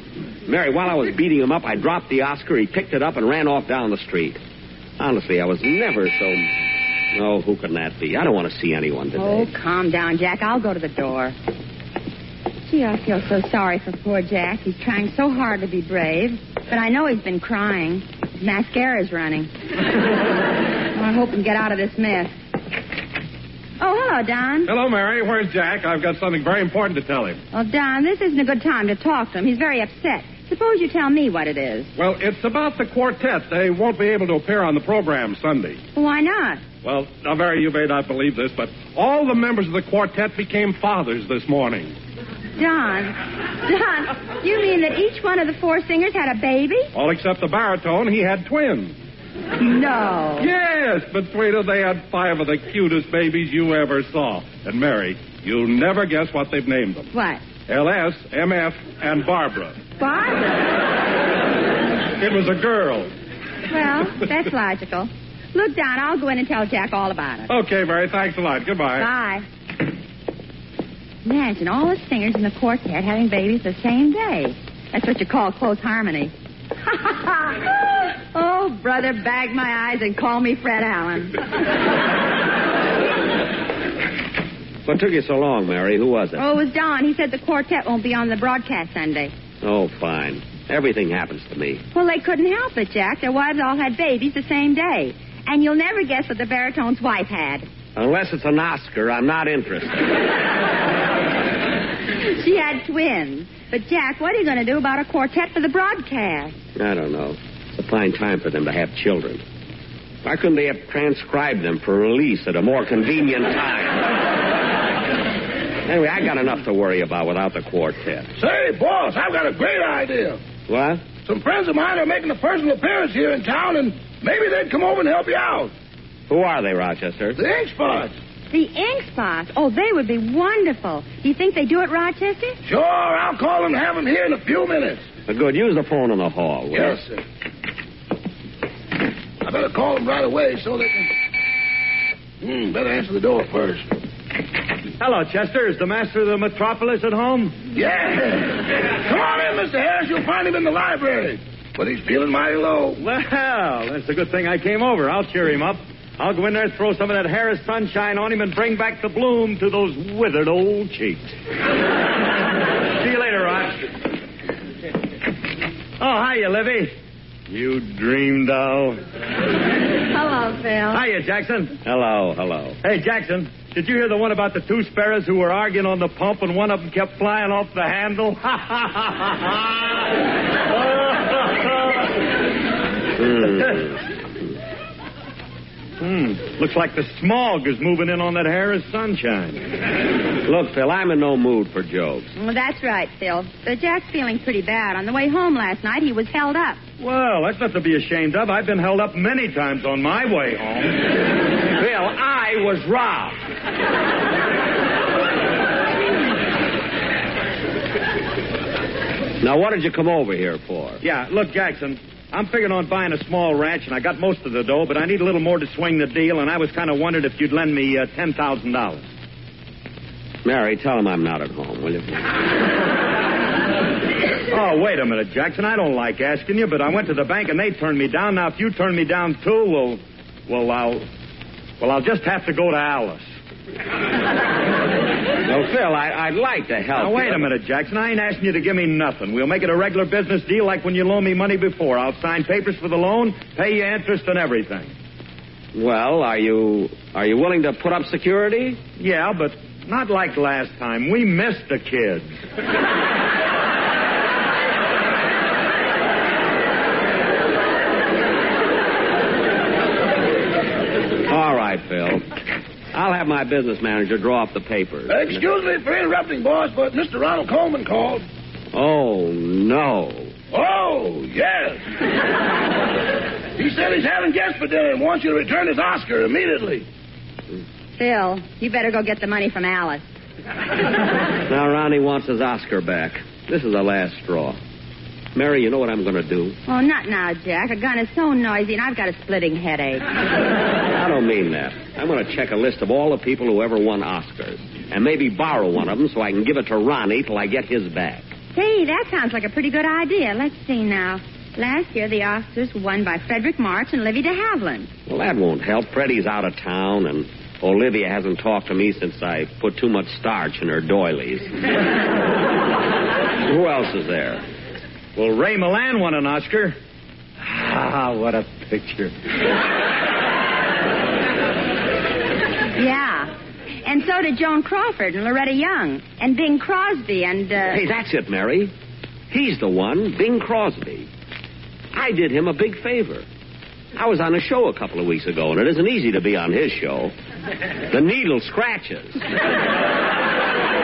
Mary, while I was beating him up, I dropped the Oscar. He picked it up and ran off down the street. Honestly, I was never so. Oh, who can that be? I don't want to see anyone today. Oh, calm down, Jack. I'll go to the door. Gee, I feel so sorry for poor Jack. He's trying so hard to be brave. But I know he's been crying. His mascara's running. I hope we can get out of this mess. Oh, hello, Don. Hello, Mary. Where's Jack? I've got something very important to tell him. Well, Don, this isn't a good time to talk to him. He's very upset. Suppose you tell me what it is. Well, it's about the quartet. They won't be able to appear on the program Sunday. Why not? Well, now, Mary, you may not believe this, but all the members of the quartet became fathers this morning. Don, Don, you mean that each one of the four singers had a baby? All except the baritone, he had twins. No. Yes, between them they had five of the cutest babies you ever saw. And Mary, you'll never guess what they've named them. What? LS, MF, and Barbara. Barbara? It was a girl. Well, that's logical. Look, Don, I'll go in and tell Jack all about it. Okay, Mary, thanks a lot. Goodbye. Bye. Imagine all the singers in the quartet having babies the same day. That's what you call close harmony. oh, brother, bag my eyes and call me Fred Allen. What took you so long, Mary? Who was it? Oh, it was Don. He said the quartet won't be on the broadcast Sunday. Oh, fine. Everything happens to me. Well, they couldn't help it, Jack. Their wives all had babies the same day. And you'll never guess what the baritone's wife had. Unless it's an Oscar, I'm not interested. She had twins. But, Jack, what are you going to do about a quartet for the broadcast? I don't know. It's a fine time for them to have children. Why couldn't they have transcribed them for release at a more convenient time? anyway, I got enough to worry about without the quartet. Say, boss, I've got a great idea. What? Some friends of mine are making a personal appearance here in town, and maybe they'd come over and help you out. Who are they, Rochester? The ink spots. The ink spots. Oh, they would be wonderful. Do you think they do it, Rochester? Sure, I'll call them and have them here in a few minutes. Good. Use the phone in the hall. will you? Yes, sir. I better call them right away so they can. Hmm, better answer the door first. Hello, Chester. Is the master of the metropolis at home? Yeah. Come on in, Mr. Harris. You'll find him in the library. But he's feeling mighty low. Well, that's a good thing I came over. I'll cheer him up. I'll go in there, and throw some of that Harris sunshine on him, and bring back the bloom to those withered old cheeks. See you later, Rock. Oh, hiya, Livy. You dream doll. Hello, Phil. Hiya, Jackson. Hello, hello. Hey, Jackson, did you hear the one about the two sparrows who were arguing on the pump and one of them kept flying off the handle? Hmm. Hmm. Looks like the smog is moving in on that Harris sunshine. Look, Phil, I'm in no mood for jokes. Well, that's right, Phil. But Jack's feeling pretty bad. On the way home last night, he was held up. Well, that's not to be ashamed of. I've been held up many times on my way home. Phil, I was robbed. Now, what did you come over here for? Yeah, look, Jackson, I'm figuring on buying a small ranch, and I got most of the dough, but I need a little more to swing the deal, and I was kind of wondering if you'd lend me uh, $10,000. Mary, tell him I'm not at home, will you? Oh, wait a minute, Jackson. I don't like asking you, but I went to the bank and they turned me down. Now, if you turn me down too, well, well, I'll, well, I'll just have to go to Alice. Phil, I, I'd like to help Now, wait you. a minute, Jackson. I ain't asking you to give me nothing. We'll make it a regular business deal like when you loaned me money before. I'll sign papers for the loan, pay you interest and everything. Well, are you are you willing to put up security? Yeah, but not like last time. We missed the kids. All right, Phil. I'll have my business manager draw up the papers. Excuse me for interrupting, boss, but Mr. Ronald Colman called. Oh no. Oh, yes. he said he's having guests for dinner and wants you to return his Oscar immediately. Phil, you better go get the money from Alice. Now Ronnie wants his Oscar back. This is the last straw. Mary, you know what I'm going to do? Oh, not now, Jack. A gun is so noisy, and I've got a splitting headache. I don't mean that. I'm going to check a list of all the people who ever won Oscars, and maybe borrow one of them so I can give it to Ronnie till I get his back. Say, that sounds like a pretty good idea. Let's see now. Last year, the Oscars were won by Fredric March and Livy de Havilland. Well, that won't help. Freddie's out of town, and Olivia hasn't talked to me since I put too much starch in her doilies. Who else is there? Well, Ray Milland won an Oscar. Ah, what a picture. Yeah. And so did Joan Crawford and Loretta Young and Bing Crosby and, uh... Hey, that's it, Mary. He's the one, Bing Crosby. I did him a big favor. I was on a show a couple of weeks ago, and it isn't easy to be on his show. The needle scratches.